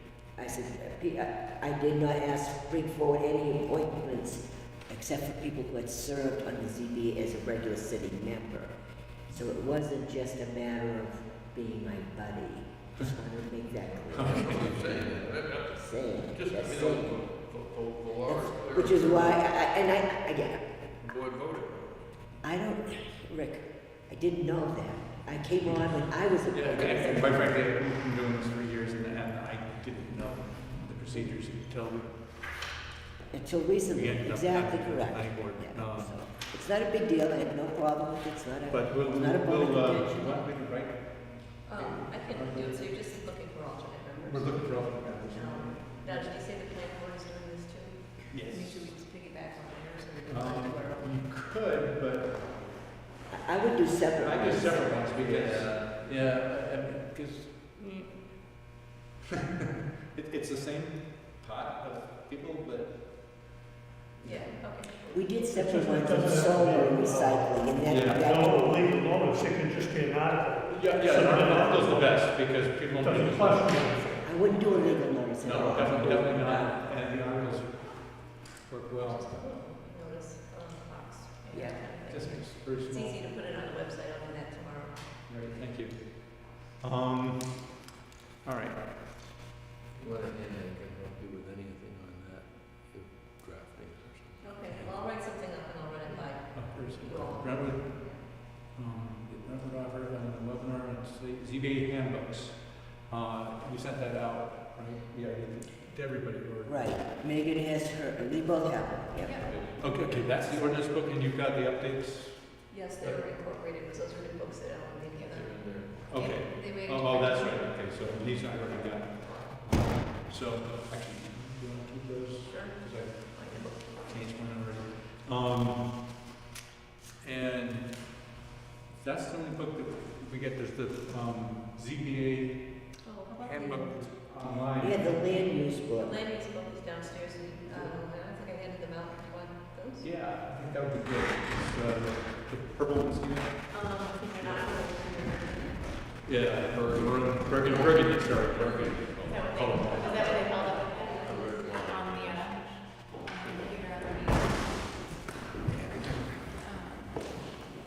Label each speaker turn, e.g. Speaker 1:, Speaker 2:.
Speaker 1: I said, "P- I- I did not ask, bring forward any appointments except for people who had served on the ZBA as a regular sitting member. So it wasn't just a matter of being my buddy. Just wanted to make that clear.
Speaker 2: I'm saying that, I'm not
Speaker 1: Same,
Speaker 2: Just,
Speaker 1: that's
Speaker 2: you know,
Speaker 1: same.
Speaker 2: the, the, the law is
Speaker 1: That's-
Speaker 2: clear.
Speaker 1: Which is why, I, I- and I, again,
Speaker 2: Board voted.
Speaker 1: I don't, Rick, I didn't know that. I came on when I was a
Speaker 3: Yeah,
Speaker 1: board
Speaker 3: and- and
Speaker 1: member.
Speaker 3: quite frankly, I've been doing this for years and and I didn't know the procedures until
Speaker 1: Until
Speaker 3: we
Speaker 1: recently,
Speaker 3: ended up.
Speaker 1: exactly
Speaker 3: having the
Speaker 1: correct.
Speaker 3: planning board.
Speaker 1: Yeah,
Speaker 3: Um,
Speaker 1: so It's not a big deal, I have no problem, with it. it's not a.
Speaker 3: But we'll,
Speaker 1: Not a public
Speaker 3: we'll, uh,
Speaker 1: intention.
Speaker 3: you want me to write?
Speaker 4: Um, I can do it, so you're just looking for alternate
Speaker 3: we're
Speaker 4: members.
Speaker 3: looking for all the members.
Speaker 4: Um, Now, did you say the planning board is doing this too? I mean,
Speaker 3: Yes.
Speaker 4: Should we just piggyback on theirs and we can
Speaker 3: Um,
Speaker 4: find where?
Speaker 3: you could, but
Speaker 1: I would do separate.
Speaker 3: I do
Speaker 1: ones.
Speaker 3: separate ones because,
Speaker 2: uh,
Speaker 3: yeah, because
Speaker 1: Mm.
Speaker 3: it, it's the same pot of people, but.
Speaker 4: Yeah, okay.
Speaker 1: We did separate
Speaker 5: Just like
Speaker 1: ones on
Speaker 5: that.
Speaker 1: solar recycling and
Speaker 3: Yeah.
Speaker 1: that,
Speaker 5: no,
Speaker 1: that,
Speaker 5: leave it alone, it's it can just be an article.
Speaker 3: Yeah, yeah,
Speaker 5: So-
Speaker 3: that- that's the best because people.
Speaker 5: Doesn't question
Speaker 1: I wouldn't do a legal notice at all.
Speaker 3: No, definitely, definitely not, and the articles work well,
Speaker 4: Hmm, Notice on the box.
Speaker 1: Yeah.
Speaker 3: just makes
Speaker 4: It's
Speaker 3: very small.
Speaker 4: easy to put it on the website, I'll do that tomorrow.
Speaker 3: Right, thank you. Um, all right,
Speaker 2: You want to, and I uh, can help you with anything on that, if drafting or something.
Speaker 4: Okay, well, I'll write something up and I'll run it by
Speaker 3: uh, there's
Speaker 4: you all.
Speaker 3: Brentwood, um, Brentwood offered on the webinar, and it's the ZBA handbooks. Uh, we sent that out, right? Yeah, to everybody, or?
Speaker 1: Right, Megan has her, they both have them, yeah.
Speaker 4: Yeah.
Speaker 3: Okay, okay, that's the ordinance book, and you've got the updates?
Speaker 4: Yes, they were incorporated, because those were the books that Ellen did give
Speaker 2: They're
Speaker 4: them.
Speaker 2: in there.
Speaker 3: Okay.
Speaker 4: They- They waited.
Speaker 3: Oh, oh, that's right, okay, so these I already got. So, actually, do you want to keep those?
Speaker 4: Sure.
Speaker 3: Because I
Speaker 4: I can look.
Speaker 3: Change one already. Um, and that's the only book that we get, there's the, um, ZBA
Speaker 4: Oh, how about the-
Speaker 3: handbook online.
Speaker 1: Yeah, the land use
Speaker 4: The
Speaker 1: book.
Speaker 4: land use book is downstairs, and, um, I don't think I handed them out, do you want those?
Speaker 3: Yeah, I think that would be good. It's, uh, the purple ones, you know?
Speaker 4: Um, they're not really clear.
Speaker 3: Yeah, or, or, burgundy, burgundy, sorry, burgundy.
Speaker 6: Is that what they,
Speaker 3: Color.
Speaker 6: is that what they called it on the, uh, on the computer at the meeting? Um,